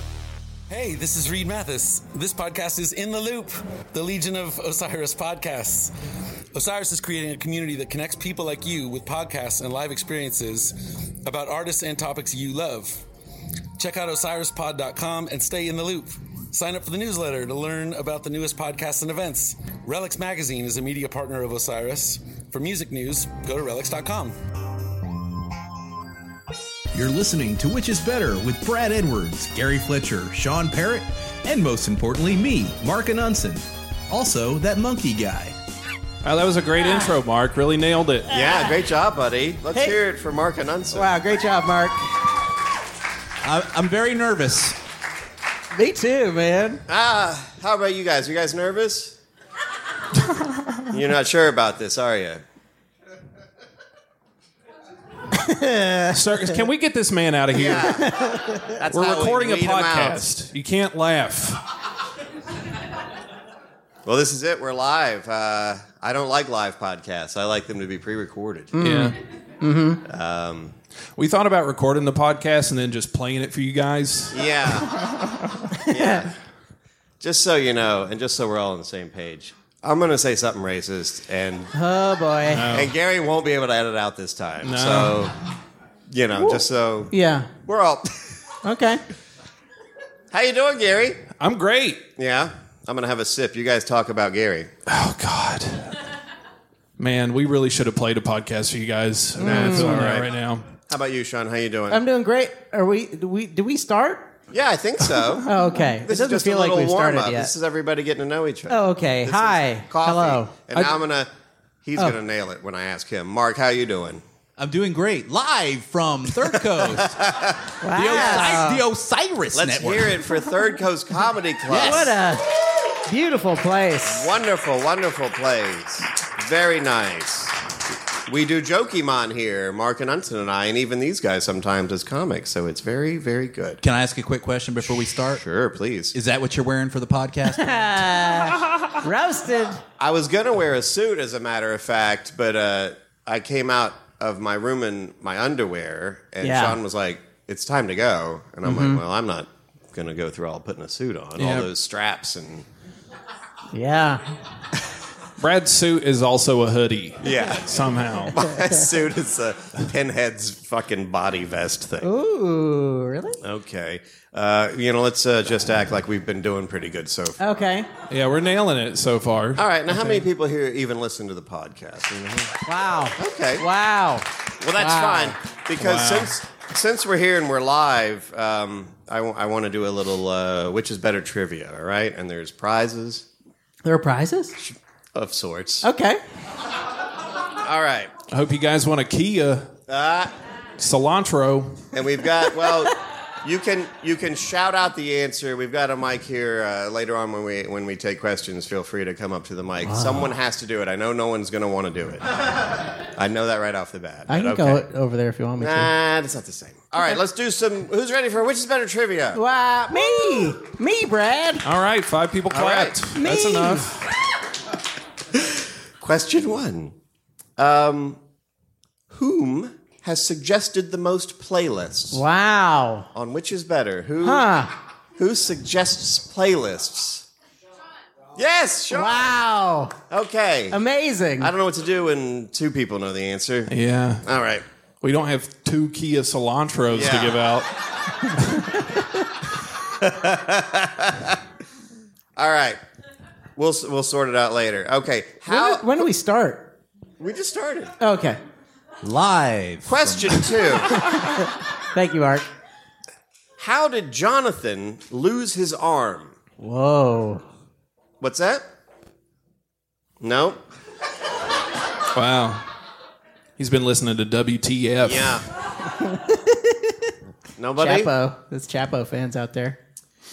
Hey, this is Reed Mathis. This podcast is In the Loop, the Legion of Osiris podcasts. Osiris is creating a community that connects people like you with podcasts and live experiences about artists and topics you love. Check out osirispod.com and stay in the loop. Sign up for the newsletter to learn about the newest podcasts and events. Relics Magazine is a media partner of Osiris. For music news, go to relics.com. You're listening to Which Is Better with Brad Edwards, Gary Fletcher, Sean Parrott, and most importantly, me, Mark Anunson. Also, that monkey guy. Oh, that was a great intro, Mark. Really nailed it. Yeah, great job, buddy. Let's Hey. hear it for Mark Anunson. Wow, Ah, great job, Mark. I, I'm very nervous. Me too, man. Ah, how about you guys? Are you guys nervous? You're not sure about this, are you? Sir, can we get this man out of here? That's We're how we recording a weed 'em out. podcast. You can't laugh. Well, this is it. We're live. Uh, I don't like live podcasts. I like them to be pre-recorded. Yeah. Mm-hmm. Um, we thought about recording the podcast and then just playing it for you guys. Yeah, yeah. Just so you know, and just so we're all on the same page, I'm going to say something racist, and Oh boy. and Gary won't be able to edit out this time. No. So, you know, just so Yeah. we're all. Okay. how you doing, Gary? I'm great. Yeah, I'm gonna have a sip. You guys talk about Gary. Oh God. Man, we really should have played a podcast for you guys. I'm not feeling that Mm. right. right now. How about you, Sean? How you doing? I'm doing great. Are we? Do we? Do we start? yeah, I think so. Oh, this okay. it is doesn't just a feel like little we've warm started up. yet. This is everybody getting to know each other. oh, okay. This is Hi. coffee. Hello. Oh. And now I'm gonna. He's gonna nail it when I ask him. Mark, how you doing? I'm doing great. Live from Third Coast, Wow. Osi- the Osiris Let's Network. hear it for Third Coast Comedy Club. What a beautiful place. Wonderful, wonderful place. Very nice. We do Jokemon here, Mark and Unson and I, and even these guys sometimes as comics. So it's very, very good. Can I ask a quick question before we start? Sure, please. Is that what you're wearing for the podcast? Roasted. I was gonna wear a suit, as a matter of fact, but uh, I came out of my room in my underwear, and Yeah. Mm-hmm. Sean was like, "It's time to go," and I'm like, "Well, I'm not gonna go through all putting a suit on, Yeah. all those straps, and Yeah. Brad's suit is also a hoodie. yeah, Somehow. my suit is a pinhead's fucking body vest thing." Ooh. Really? Okay, uh, you know, let's uh, just act like we've been doing pretty good so far. Okay. Yeah, we're nailing it so far. All right, now how many people here even listen to the podcast? You Mm-hmm. know? Wow. Okay. Wow. Well, that's Wow. fine because Wow. since since we're here and we're live, um, I, w- I want to do a little uh, which is better trivia. All right, and there's prizes There are prizes. of sorts. Okay. All right, I hope you guys want a Kia. Uh. Cilantro. and we've got well. You can you can shout out the answer. We've got a mic here uh, later on when we when we take questions. Feel free to come up to the mic. Someone has to do it. I know no one's going to want to do it. I know that right off the bat. I can but okay. go over there if you want me to. Nah, it's not the same. All right, let's do some. Who's ready for which is better trivia? Wow. Me. Me, Brad. All right, five people All right. clapped. That's Me. enough. Question one. Um, whom has suggested the most playlists? Wow. On which is better? Who Huh. who suggests playlists? Yes, sure. Wow. Um, Okay. Amazing. I don't know what to do when two people know the answer. Yeah. All right. We don't have two Kia cilantros Yeah. to give out. All right. We'll s- we'll sort it out later. Okay. When How do- when do we start? we just started. Okay. Live. Question 2. Thank you, Art. How did Jonathan lose his arm? Whoa. What's that? No. Wow. He's been listening to WTF. Yeah. Nobody? Chapo. There's Chapo fans out there.